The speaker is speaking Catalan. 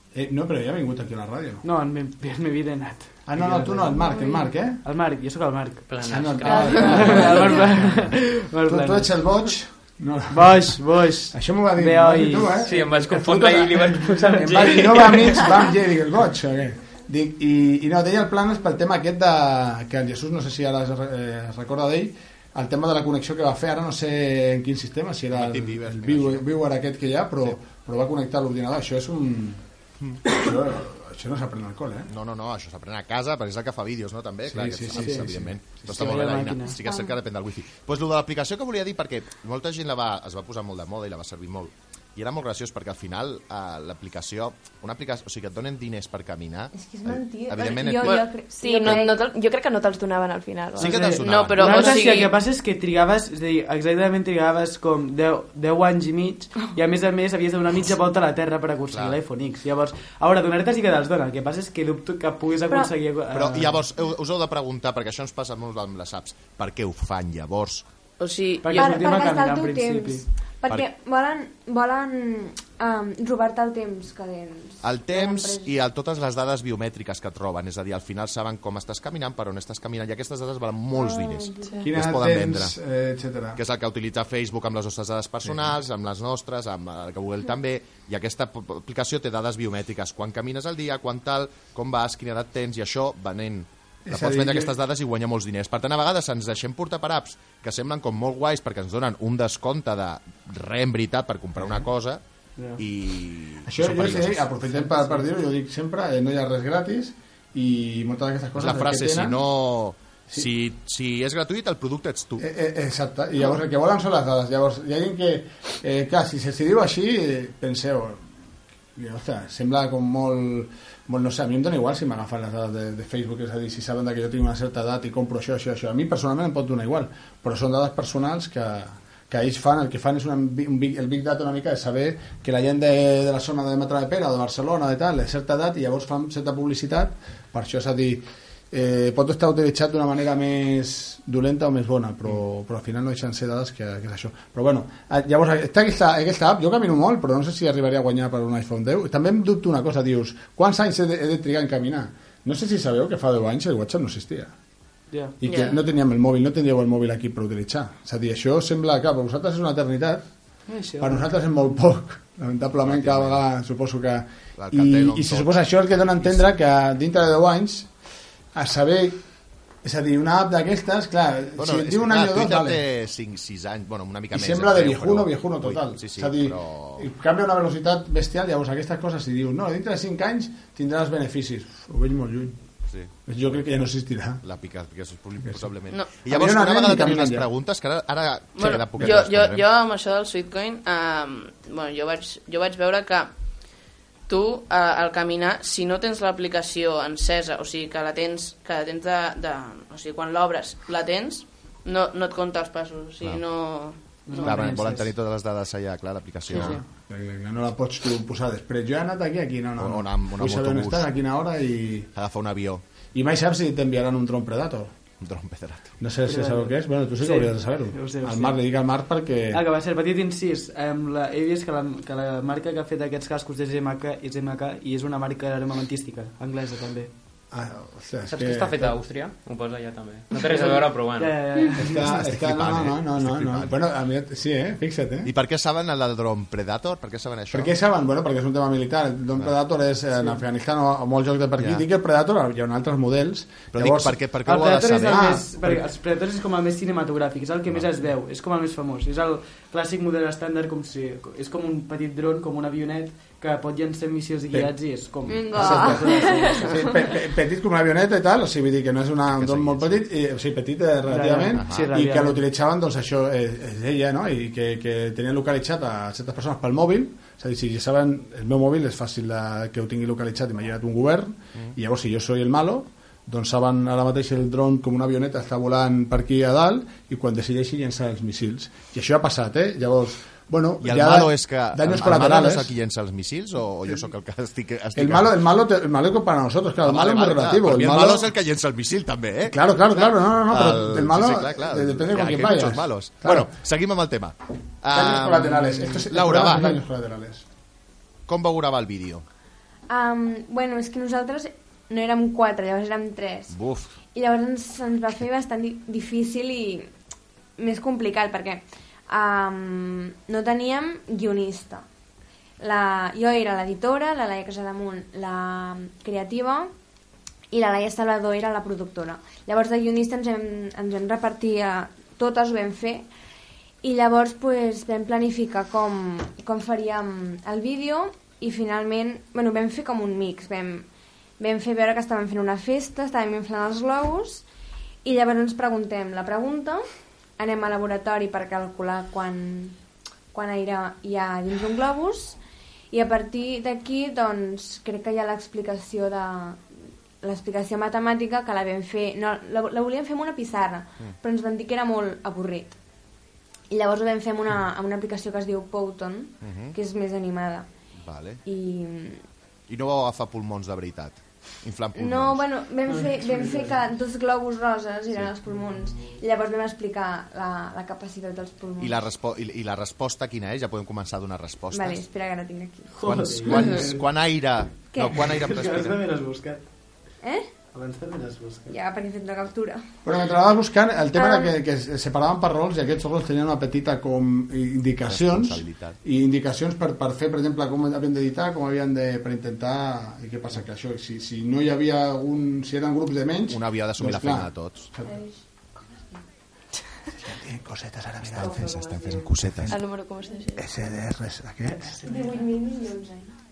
Eh, no, però ja ha vingut aquí a la ràdio. No, en mi, en mi vida he anat. Ah, no, no, tu no, el Marc, el Marc, eh? El Marc, jo sóc el Marc. Planes, Ah, no, el clar. Marc. El Marc, Marc Tu, tu Planes. ets el boig... No, Boix, boix. Això m'ho va dir, Ve m'ho va dir oi. tu, eh? Sí, em vaig confondre i li van posar Em va dir, no va amics, va amb Jerry, el boig, o què? Dic, i, I no, deia el Planes pel tema aquest de, que el Jesús, no sé si ara es, eh, es recorda d'ell, el tema de la connexió que va fer, ara no sé en quin sistema, si era el, Team el, Viewer, viewer, viewer aquest que hi ha, però, però va connectar a l'ordinador. Això és un... Això, això no s'aprèn al col, eh? No, no, no, això s'aprèn a casa, perquè és el que fa vídeos, no, també? Sí, Clar, sí, que sí, sí, evidentment. sí. Ah. Però està Sí, molt bé la la eina. màquina. Sí que és cert que depèn del wifi. Doncs pues, lo de l'aplicació que volia dir, perquè molta gent la va, es va posar molt de moda i la va servir molt. I era molt graciós perquè al final eh, l'aplicació, una aplicació, o sigui, que et donen diners per caminar... És que és mentida. Evidentment, eh? eh? jo, et- jo, cre- Sí, jo no, crec- no te'l- jo crec que no te'ls donaven al final. sí que no te'ls sé. donaven. No, però- Una o cosa sigui- el que passa és que trigaves, és a dir, exactament trigaves com 10, 10 anys i mig i a més a més havies de donar mitja volta a la Terra per aconseguir Clar. l'iPhone X. Llavors, a veure, donar-te sí que te'ls dona, el que passa és que dubto que puguis aconseguir... eh, Però llavors, heu- us heu de preguntar, perquè això ens passa molt amb les apps, per què ho fan llavors? O sigui, Perquè- jo, sortim a gastar caminar, el teu en principi. Temps. Perquè volen, volen um, robar-te el temps que tens. El temps Les empreses. i el, totes les dades biomètriques que troben, és a dir, al final saben com estàs caminant, per on estàs caminant, i aquestes dades valen molts diners. Quina es poden temps, eh, etcètera. que és el que utilitza Facebook amb les nostres dades personals, amb les nostres, amb el que Google també, i aquesta p- p- aplicació té dades biomètriques, quan camines al dia, quan tal, com vas, quina edat tens, i això venent. La És a pots dir, vendre jo- aquestes dades i guanyar molts diners. Per tant, a vegades ens deixem portar per apps que semblen com molt guais perquè ens donen un descompte de re en veritat per comprar una cosa i... Això són jo sé, perillosos. aprofitem per, per dir-ho, jo dic sempre, eh, no hi ha res gratis i moltes d'aquestes És coses... la el que frase, si tenen- no... Sí. Si, si és gratuït, el producte ets tu. Eh, eh, exacte, i llavors el que volen són les dades. Llavors hi ha gent que, eh, clar, si se si diu així, eh, penseu, i, ostres, sembla com molt, molt... No sé, a mi em dona igual si m'agafen les dades de, de Facebook, és a dir, si saben de que jo tinc una certa edat i compro això, això, això. A mi personalment em pot donar igual, però són dades personals que, que ells fan, el que fan és una, un big, el big data una mica de saber que la gent de, de la zona de Matra de Pere o de Barcelona de tal, de certa edat, i llavors fan certa publicitat, per això és a dir, eh, pot estar utilitzat d'una manera més dolenta o més bona, però, però al final no deixen ser dades que, que és això. Però bueno, eh, llavors està aquesta, aquesta app, jo camino molt, però no sé si arribaré a guanyar per un iPhone 10. També em dubto una cosa, dius, quants anys he de, he de trigar en caminar? No sé si sabeu que fa 10 anys el WhatsApp no existia Ja. i que Ja. no teníem el mòbil, no tindríeu el mòbil aquí per utilitzar. És a dir, això sembla que per vosaltres és una eternitat, Ah, Això. per nosaltres és molt poc, lamentablement cada vegada suposo que... I, L'Alcatel, on i se tot. suposa això el que dona a entendre que dintre de 10 anys, a saber... És a dir, una app d'aquestes, clar, Bueno, si et és diu que, un any o clar, dos, Twitter vale. té 5-6 anys, bueno, una mica I més. sembla de creu, viejuno, però- viejuno total. Ui, sí, sí, és a dir, però... i canvia una velocitat bestial, llavors aquestes coses, si dius, no, dintre de 5 anys tindràs beneficis. Ho veig molt lluny. Sí, Jo crec que ja no existirà. la pica, que és possiblement. No. I A mi no llavors, una anem vegada ni tenim les caminant, ja. preguntes, que ara, ara bueno, bueno, queda poquet. jo, que jo, respondrem. jo amb això del Sweetcoin, eh, bueno, jo, vaig, jo vaig veure que tu, eh, al caminar, si no tens l'aplicació encesa, o sigui, que la tens, que la tens de, de... O sigui, quan l'obres la tens, no, no et compta els passos. O sigui, Clar. no... no. Clar, no, volen sí, tenir totes les dades allà, clar, l'aplicació. Sí, sí. No la pots tu posar després. Jo he anat aquí, aquí, no, no. O no. anar amb- anar amb Vull saber on autobús. estàs, a quina hora i... Agafar un avió, I mai saps si t'enviaran un Tron Predator. un dron pedrat. No sé si sabeu què és. Bueno, tu sí que Sí, hauries de saber-ho. ho sé, ho El sé. Marc, li dic al Marc perquè... Ah, que va ser petit incís. Em, la, he vist que la, que la marca que ha fet aquests cascos és MK, és MK i és una marca armamentística, anglesa també. Ah, ostres, Saps que està fet a Àustria? Ho posa allà també. No té res a veure, però bueno. Ja, ja, ja. Està, Estic està, no, flipant, no, no, eh? Estic no, no, flipant. Bueno, a mi, sí, eh? Fixa't, eh? I per què saben el Drone Predator? Per què saben això? Per què saben? Bueno, perquè és un tema militar. El Don Predator és eh, en Afganistan o, o molts jocs de per aquí. Ja. Yeah. Dic que el Predator, hi ha altres models. Però dic, per què, per què El ho ha de Predator és saber? el Ah, més... Perquè els Predators és com el més cinematogràfic, és el que més es veu, és com el més famós, és el clàssic model estàndard, com si... És com un petit dron, com un avionet, que pot llançar míssils guiats i és com... Vinga. Sí, pe, pe, petit com una avioneta i tal, o sigui, vull dir que no és una, un don molt petit, i, o sigui, petit eh, relativament, Ah, Ja, ja. Sí, i que relativament. l'utilitzaven, doncs això és, és ella, no? I que, que tenien localitzat a certes persones pel mòbil, és a dir, si ja saben, el meu mòbil és fàcil de, que ho tingui localitzat, imagina't un govern, Mm. i llavors si jo soy el malo, doncs saben ara mateix el dron com una avioneta està volant per aquí a dalt i quan decideixi llençar els missils. I això ha passat, eh? Llavors, bueno... I el ja malo és que... Daños el malo no colaterales. és el que llença els missils o, o jo sóc el que estic... estic Ah, El malo, el malo, te- el malo es para nosotros, claro, el malo es muy relativo. El malo és el que llença el missil, també, eh? Claro, claro, claro, no, no, no, pero El- el, malo sí, sí, clar, clar. eh, depende Ja, con quién que hay vayas. muchos malos. Claro. Bueno, seguim amb el tema. daños Ah, colaterales. Esto es, Laura, el programa va. es Daños colaterales. Com veurava el vídeo? Um, bueno, és que nosaltres no érem quatre, llavors érem tres. Buf. I llavors ens, ens va fer bastant di difícil i més complicat, perquè um, no teníem guionista. La, jo era l'editora, la Laia Casadamunt la creativa i la Laia Salvador era la productora. Llavors de guionista ens vam, ens vam repartir, a, totes ho vam fer, i llavors pues, vam planificar com, com faríem el vídeo i finalment bueno, vam fer com un mix. Vam, vam fer veure que estàvem fent una festa, estàvem inflant els globus i llavors ens preguntem la pregunta, anem al laboratori per calcular quan, quan aire hi ha dins d'un globus i a partir d'aquí doncs, crec que hi ha l'explicació de l'explicació matemàtica que la vam fer, no, la, la volíem fer amb una pissarra, però ens van dir que era molt avorrit. I llavors ho vam fer amb una, Mm. amb una aplicació que es diu Powton, Mhm. que és més animada. Vale. I I no vau agafar pulmons de veritat? Inflant pulmons. no, bueno, vam fer, vam fer que dos globus roses eren els pulmons. I llavors vam explicar la, la capacitat dels pulmons. I la, respo i, I la resposta quina és? Ja podem començar a donar respostes. Vale, espera que la tinc aquí. Quants, quants, quan aire... Què? No, quan aire... Abans també l'has buscat. Eh? Abans també l'has buscat. Ja, perquè he fet una captura. Bueno, mentre l'anaves buscant, el tema Ah. era que, que es separaven per rols i aquests rols tenien una petita com indicacions Responsabilitat. i indicacions per, per fer, per exemple, com havien d'editar, com havien de, per intentar... I què passa? Que això, si, si no hi havia un... Si eren grups de menys... doncs Un havia d'assumir la feina de tots. Tenen cosetes ara, mira. S'estan fent cosetes. El número com es llegeix. SDRs, aquests. 18.000 milions, eh?